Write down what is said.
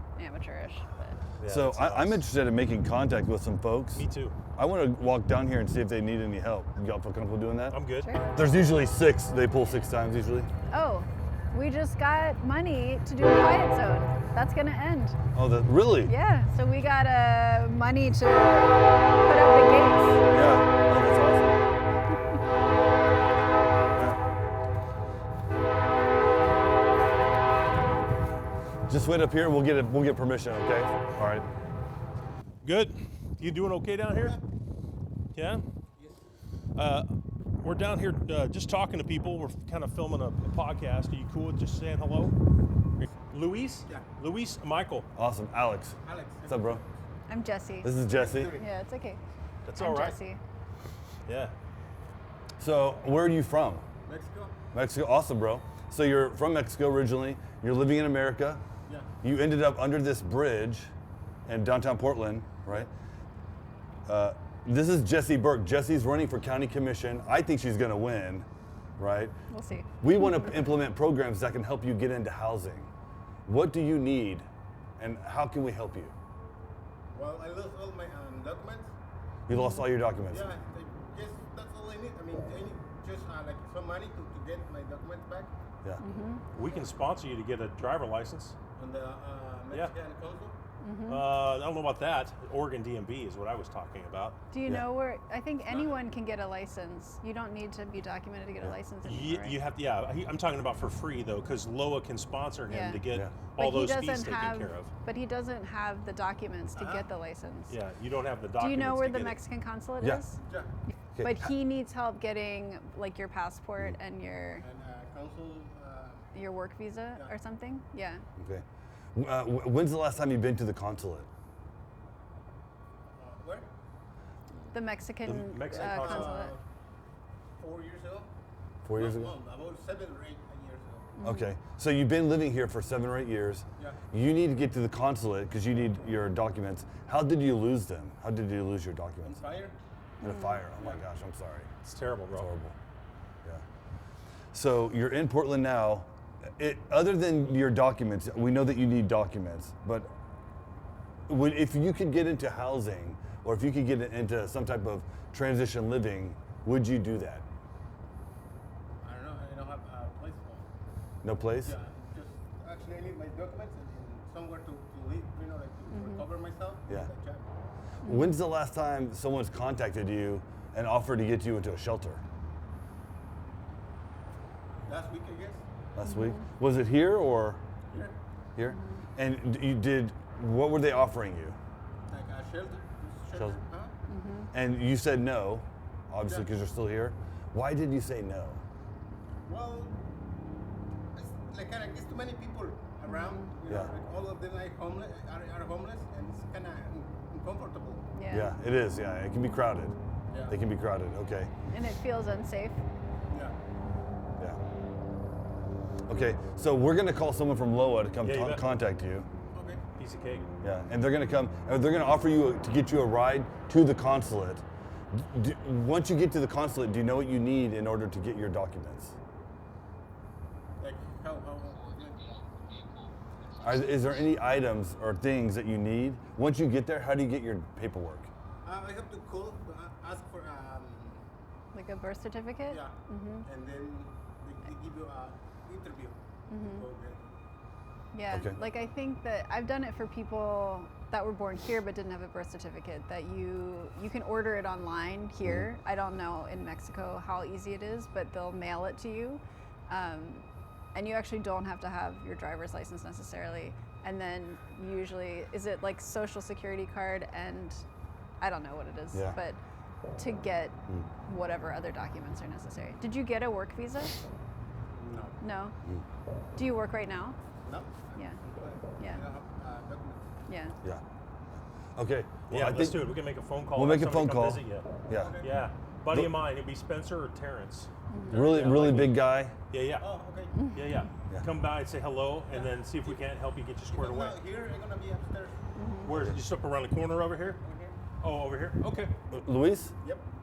amateurish, but Yeah, so that's I, I'm nice. interested in making contact with some folks. Me too. I want to walk down here and see if they need any help. Y'all feel comfortable doing that? I'm good. sure. There's usually six. They pull six times usually. Oh, we just got money to do a quiet zone. That's gonna end. Oh, that really? Yeah, so we got uh, money to put up the gates. Yeah. Oh, that's awesome. Yeah. Just wait up here. We'll get it. We'll get permission. Okay. All right. Good. You doing okay down here? Yeah. Uh, we're down here uh, just talking to people. We're kind of filming a, a podcast. Are you cool with just saying hello? Luis? Yeah. Luis Michael. Awesome. Alex. Alex. What's up, bro? I'm Jesse. This is Jesse. Yeah, it's okay. That's I'm all right. Jesse. Yeah. So, where are you from? Mexico? Mexico. Awesome, bro. So you're from Mexico originally. You're living in America. Yeah. You ended up under this bridge in downtown Portland, right? Uh, this is Jesse Burke. Jesse's running for county commission. I think she's going to win, right? We'll see. We want to implement programs that can help you get into housing. What do you need, and how can we help you? Well, I lost all my um, documents. You lost all your documents. Yeah, I guess that's all I need. I mean, I need just uh, like some money to, to get my documents back Yeah. Mm-hmm. We can sponsor you to get a driver license. on the uh, Yeah. Mexican consul. Mm-hmm. Uh, I don't know about that. Oregon DMV is what I was talking about. Do you Yeah. know where? I think anyone can get a license. You don't need to be documented to get a license anymore. You, right? you have to, yeah. he- I'm talking about for free though, because Loa can sponsor him Yeah. to get Yeah. all but he those fees doesn't taken have. care of. Uh-huh. But he doesn't have the documents to get the license. Yeah, you don't have the Do documents. you know where to the get it. Mexican consulate Yeah. is? Yeah, Okay. But he needs help getting like your passport and your and uh, consul. Uh, your work visa or something. Yeah. Okay. Uh, wh- when's the last time you've been to the consulate? uh, where? The Mexican, Mexican uh, consulate. consulate. Four years ago? Four years No, ago. no, about seven or eight years ago. Okay, so you've been living here for seven or eight years. Mm-hmm. Yeah. You need to get to the consulate because you need your documents. How did you lose them? How did you lose your documents? Fire? In a fire. Oh my Mm. gosh, I'm sorry. It's terrible, bro. It's horrible. Yeah. So you're in Portland now. It, other than your documents, we know that you need documents, but would, if you could get into housing or if you could get into some type of transition living, would you do that? I don't know. I don't have a place for. No place? Yeah, just actually I need my documents and, and somewhere to, to live. You know, like to recover myself. Yeah. Like, When's the last time someone's contacted you and offered to get you into a shelter? Last week, I guess. Last week? Was it here or Yeah. here? And d- you did, what were they offering you? Like a shelter. Shelter. Shelter. Huh? And you said no, obviously, Yeah. because you're still here. Why did you say no? Well, it's like kind of, it's too many people around. You Yeah. know, like all of them like homeless, are, are homeless, and it's kind of uncomfortable. Yeah. it is. Yeah, it can be crowded. Yeah. They can be crowded. Okay. And it feels unsafe. Yeah. Yeah. Okay, so we're going to call someone from LOA to come Yeah, you ta- bet. contact you. Okay. Piece of cake. Yeah, and they're gonna come. uh, They're gonna offer you a- to get you a ride to the consulate. D d- once you get to the consulate, do you know what you need in order to get your documents? Like how how. how- Are, is there any items or things that you need once you get there? How do you get your paperwork? Uh, I have to call to a- ask for um Like a birth certificate. yeah, and then they, they give you a interview. Okay. Yeah, Okay. like I think that I've done it for people that were born here but didn't have a birth certificate. That you you can order it online here. Mm-hmm. I don't know in Mexico how easy it is, but they'll mail it to you, um, and you actually don't have to have your driver's license necessarily. And then usually, is it like social security card and I don't know what it is, Yeah. Mm. but to get whatever other documents are necessary. Did you get a work visa? No. No. Mm. Do you work right now? No. Yeah. I- Yeah. I don't have uh, documents. Yeah. Yeah. Okay. Well, yeah, I let's think do it. We can make a phone call. We'll Have make a phone somebody call. come visit Yeah. you. Yeah, buddy of mine. It'd be Spencer or Terrence. Really, Yeah, really like- big guy. Yeah, yeah, Oh, okay. yeah, yeah. Yeah. Come by and say hello, and then see if we can't help you get you squared But away. now here I'm gonna be upstairs. Where's just up around the corner over here? Over here. Oh, over here. Okay. Luis, Yep.